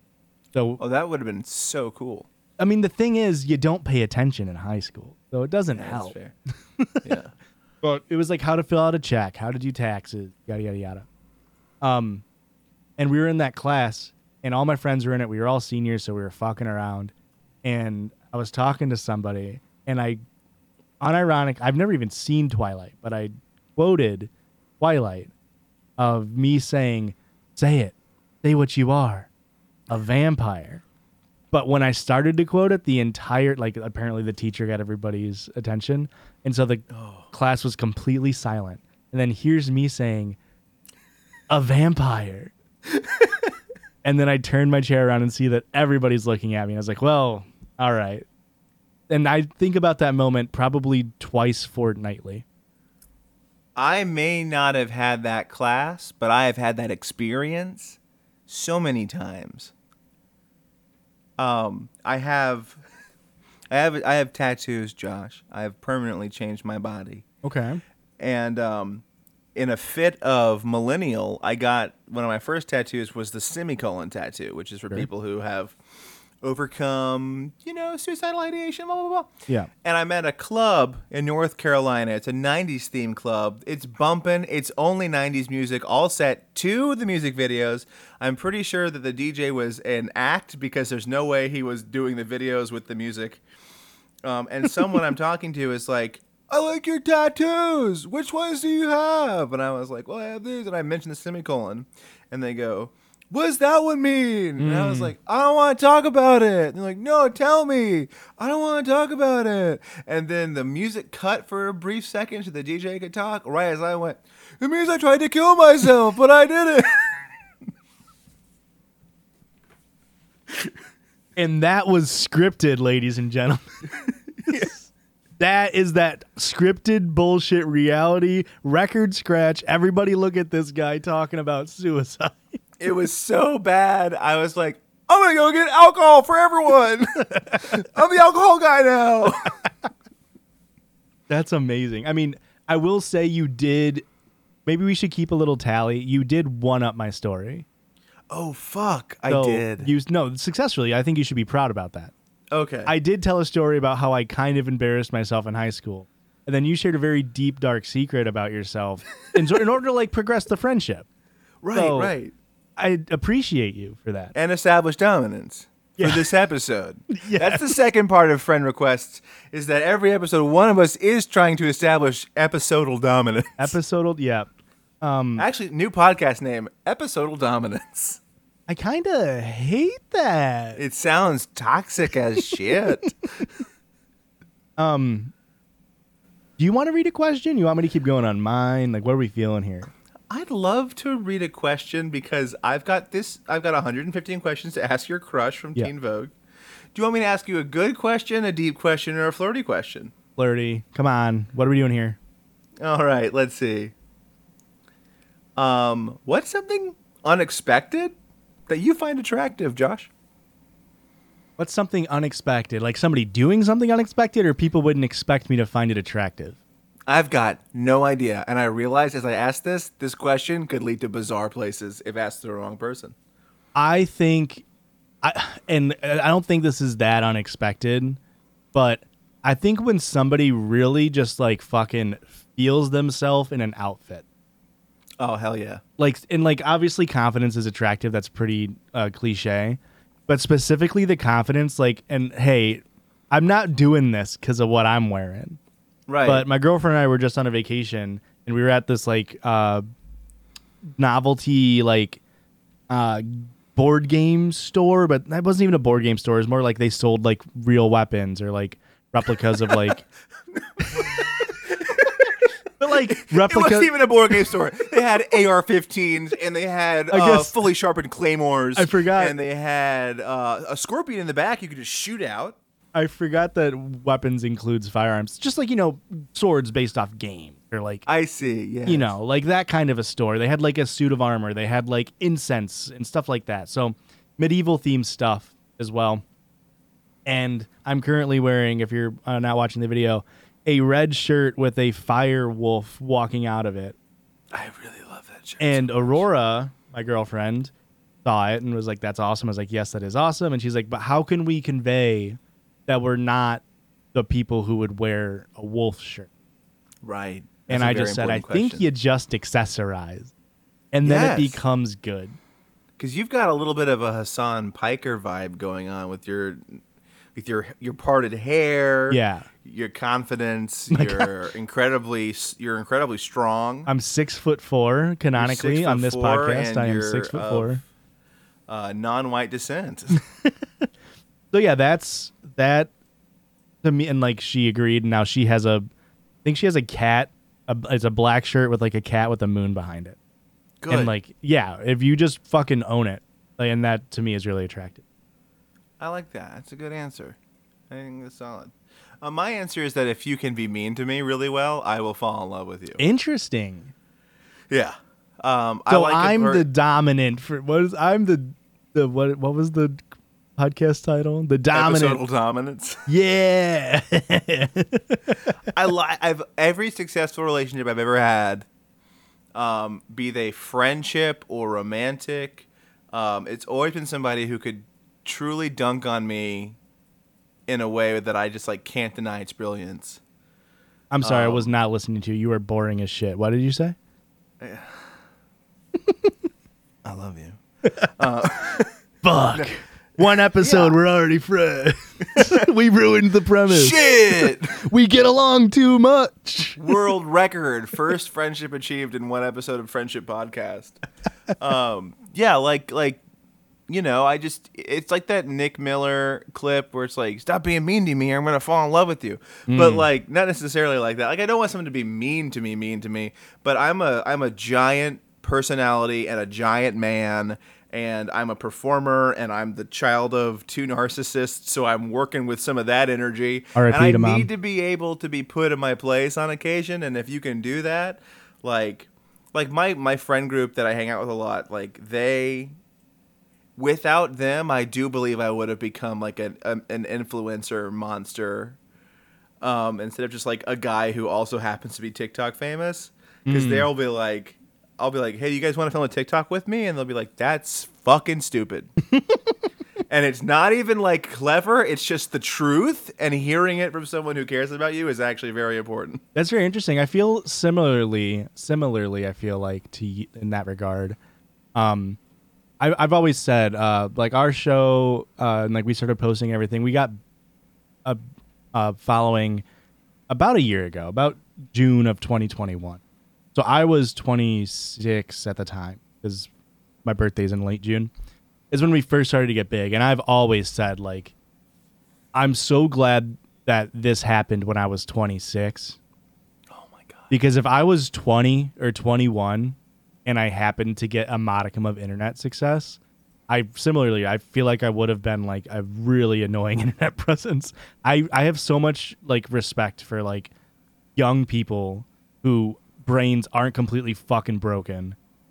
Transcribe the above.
So Oh, that would have been so cool. I mean, the thing is, you don't pay attention in high school, so it doesn't Yeah, help. That's fair. yeah. But it was like how to fill out a check, how to do taxes, yada yada yada. Um, and we were in that class, and all my friends were in it. We were all seniors, so we were fucking around. And I was talking to somebody, and I, unironic, I've never even seen Twilight, but I quoted Twilight of me saying, "Say it, say what you are, a vampire." But when I started to quote it, the entire like apparently the teacher got everybody's attention, and so the class was completely silent. And then here's me saying, "A vampire," and then I turned my chair around and see that everybody's looking at me. And I was like, "Well, all right." And I think about that moment probably twice fortnightly. I may not have had that class, but I have had that experience so many times. Um, I have, I have, I have tattoos, Josh. I have permanently changed my body, Okay. and um, in a fit of millennial, I got one of my first tattoos was the semicolon tattoo, which is for people who have overcome, you know, suicidal ideation, blah blah blah Yeah. and I'm at a club in North Carolina. It's a 90s themed club. It's bumping, it's only 90s music, all set to the music videos. I'm pretty sure that the DJ was an act because there's no way he was doing the videos with the music. Um, and someone I'm talking to is like, I like your tattoos. Which ones do you have? And I was like, Well, I have these. And I mentioned the semicolon. And they go, What does that one mean? And I was like, I don't want to talk about it. And they're like, No, tell me. I don't want to talk about it. And then the music cut for a brief second so the DJ could talk. Right as I went, It means I tried to kill myself, but I didn't. And that was scripted, ladies and gentlemen. That is that scripted bullshit reality record scratch. Everybody look at this guy talking about suicide. It was so bad. I was like, I'm gonna go get alcohol for everyone. I'm the alcohol guy now. That's amazing. I mean, I will say you did maybe we should keep a little tally. You did one up my story. Oh fuck, I So did. You no, successfully. I think you should be proud about that. okay. I did tell a story about how I kind of embarrassed myself in high school. And then you shared a very deep dark secret about yourself in, in order to like progress the friendship. right, So, right. I appreciate you for that. and establish dominance Yeah. for this episode. Yeah. That's the second part of friend requests is that every episode one of us is trying to establish episodal dominance. Episodal, yeah. Actually, new podcast name, episodal dominance. I kind of hate that. It sounds toxic as shit. Do you want to read a question? You want me to keep going on mine? Like, what are we feeling here? I'd love to read a question because I've got this I've got 115 questions to ask your crush from Yeah. Teen Vogue. Do you want me to ask you a good question, a deep question, or a flirty question? Flirty. Come on. What are we doing here? All right, let's see. Um, what's something unexpected that you find attractive, Josh? What's something unexpected? Like somebody doing something unexpected, or people wouldn't expect me to find it attractive? I've got no idea, and I realize as I ask this, this question could lead to bizarre places if asked to the wrong person. I think, I, and I don't think this is that unexpected, but I think when somebody really just like fucking feels themselves in an outfit, Oh hell yeah! like, and like obviously confidence is attractive. That's pretty uh, cliche, but specifically the confidence, like, and hey, I'm not doing this because of what I'm wearing. Right, But uh, my girlfriend and I were just on a vacation, and we were at this like uh, novelty like uh, board game store, but that wasn't even a board game store. It was more like they sold like real weapons or like replicas of like. but like it wasn't replicas. even a board game store. They had AR-15s and they had I uh, guess- fully sharpened claymores. I forgot. And they had uh, a scorpion in the back you could just shoot out. I forgot that weapons includes firearms. Just like you know, swords based off game or like I see. Yeah, you know, like that kind of a store. They had like a suit of armor. They had like incense and stuff like that. So medieval themed stuff as well. And I'm currently wearing, if you're uh, not watching the video, a red shirt with a fire wolf walking out of it. I really love that shirt. And Aurora, my girlfriend, saw it and was like, "That's awesome." I was like, "Yes, that is awesome." And she's like, "But how can we convey that we're not the people who would wear a wolf shirt?" Right. and I just said, I think you just accessorize, and then it Yes. becomes good. because you've got a little bit of a Hassan Piker vibe going on with your, with your your parted hair. Yeah. Your confidence. you're incredibly s- you're incredibly strong. I'm six foot four canonically six foot on this four, podcast. and I am you're six foot of- four. uh, non-white descent. So yeah, that's that to me, and like she agreed. And now she has a, I think she has a cat. A, it's a black shirt with like a cat with a moon behind it. Good. And like yeah, if you just fucking own it, like, and that to me is really attractive. I like that. That's a good answer. I think that's solid. Uh, my answer is that if you can be mean to me really well, I will fall in love with you. Interesting. Yeah. Um, I So like a I'm per- the dominant for what is I'm the the what what was the podcast title? The dominant episodal dominance. Yeah. I li- I've every successful relationship I've ever had, um, be they friendship or romantic, um, it's always been somebody who could truly dunk on me in a way that I just like can't deny its brilliance. I'm sorry, I was not listening to you. You were boring as shit. What did you say? I love you. Fuck. One episode, Yeah. we're already friends. we ruined the premise. Shit! We get along too much. World record, first friendship achieved in one episode of Friendship Podcast. Um, yeah, like like you know, I just it's like that Nick Miller clip where it's like, stop being mean to me or I'm gonna fall in love with you. Hmm. But like not necessarily like that. Like I don't want someone to be mean to me, mean to me, but I'm a I'm a giant personality and a giant man and I'm a performer and I'm the child of two narcissists, so I'm working with some of that energy. R.I.P. and I to Mom. need to be able to be put in my place on occasion and if you can do that, like like my my friend group that I hang out with a lot, like they without them, I do believe I would have become like an an an influencer monster um, instead of just like a guy who also happens to be TikTok famous. Because they'll be like, I'll be like, hey, you guys want to film a TikTok with me? And they'll be like, that's fucking stupid. and it's not even like clever, it's just the truth. And hearing it from someone who cares about you is actually very important. That's very interesting. I feel similarly, similarly, I feel like to y- in that regard. Um, I, I've always said, uh, like our show, uh, and like we started posting everything. We got a, a following about a year ago, about June of 2021. So I was 26 at the time because my birthday's in late June. Is when we first started to get big, and I've always said like, I'm so glad that this happened when I was 26 Oh my god. because if I was 20 or 21 and I happened to get a modicum of internet success, I similarly I feel like I would have been like a really annoying internet presence. I I have so much like respect for like young people who brains aren't completely fucking broken